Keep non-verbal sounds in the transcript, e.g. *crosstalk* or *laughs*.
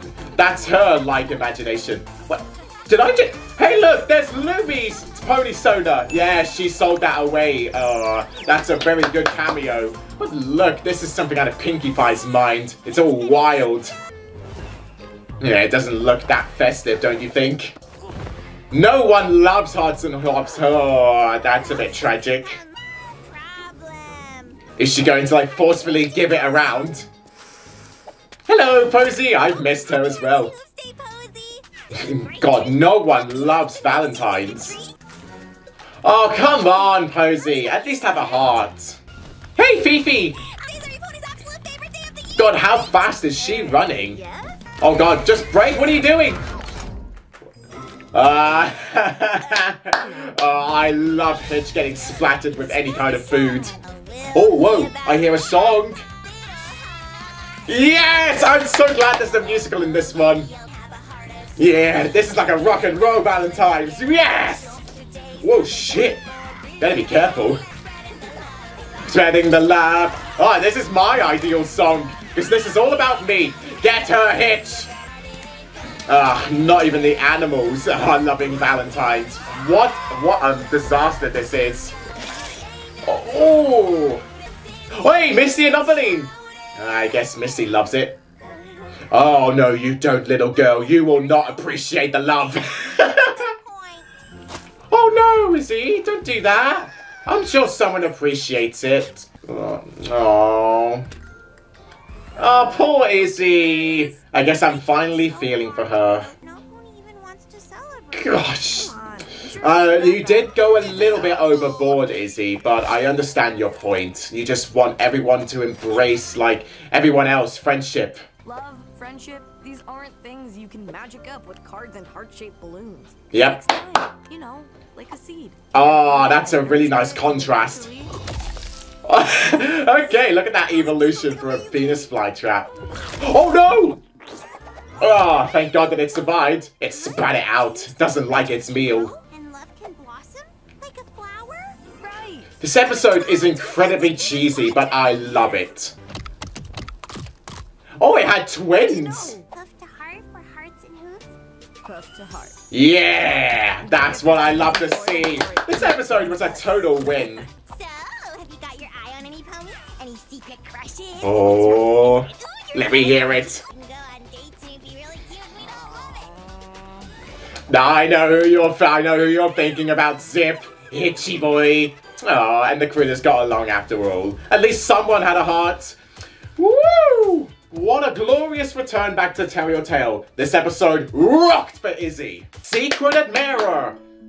That's her, like, imagination. What? Did I just... Hey, look, there's Luby's Pony Soda. Yeah, she sold that away. Uh, that's a very good cameo. But look, this is something out of Pinkie Pie's mind. It's all wild. Yeah, it doesn't look that festive, don't you think? No one loves Hearts and Hooves. Oh, that's a bit tragic. Is she going to, like, forcefully give it around? Hello, Posy. I've missed her as well. God, no one loves Valentine's. Oh, come on, Posy. At least have a heart. Hey, Fifi. God, how fast is she running? Oh, God, just break. What are you doing? Uh, *laughs* oh, I love Hitch getting splattered with any kind of food. Oh, whoa. I hear a song. Yes! I'm so glad there's a musical in this one. Yeah, this is like a rock and roll Valentine's. Yes! Whoa, shit. Better be careful. Spreading the lab. Oh, this is my ideal song. Because this is all about me. Get her hitch. Ah, not even the animals are loving Valentine's. What what a disaster this is. Oh. Wait, Misty and Opaline. I guess Misty loves it. Oh no, you don't, little girl. You will not appreciate the love. *laughs* Oh no, Izzy, don't do that. I'm sure someone appreciates it. Oh. Oh, poor Izzy. I guess I'm finally feeling for her. No one even wants to celebrate. Gosh. Come on. I'm sure Uh, you did go a little bit overboard, Izzy, but I understand your point. You just want everyone to embrace, like, everyone else, friendship. Love, friendship, these aren't things you can magic up with cards and heart-shaped balloons. Yep. Time, you know, like a seed. Oh, that's a really nice contrast. *laughs* okay, look at that evolution for a Venus flytrap. Oh no! Oh, thank God that it survived. It spat it out. Doesn't like its meal. Oh, and love can blossom like a flower. Right. This episode is incredibly cheesy, but I love it. Oh, it had twins! Hoof to heart for hearts and hooves. Hoof to heart. Yeah, that's what I love to see. This episode was a total win. So, have you got your eye on any ponies? Any secret crushes? Oh, let me hear it. You can go on dates and it'd be really cute. We don't love it. Now I know who you're. I know who you're thinking about. Zip, Hitchy boy. Oh, and the critters got along after all. At least someone had a heart. Woo! What a glorious return back to Tell Your Tale. This episode rocked for Izzy. Secret Ad-mare-er.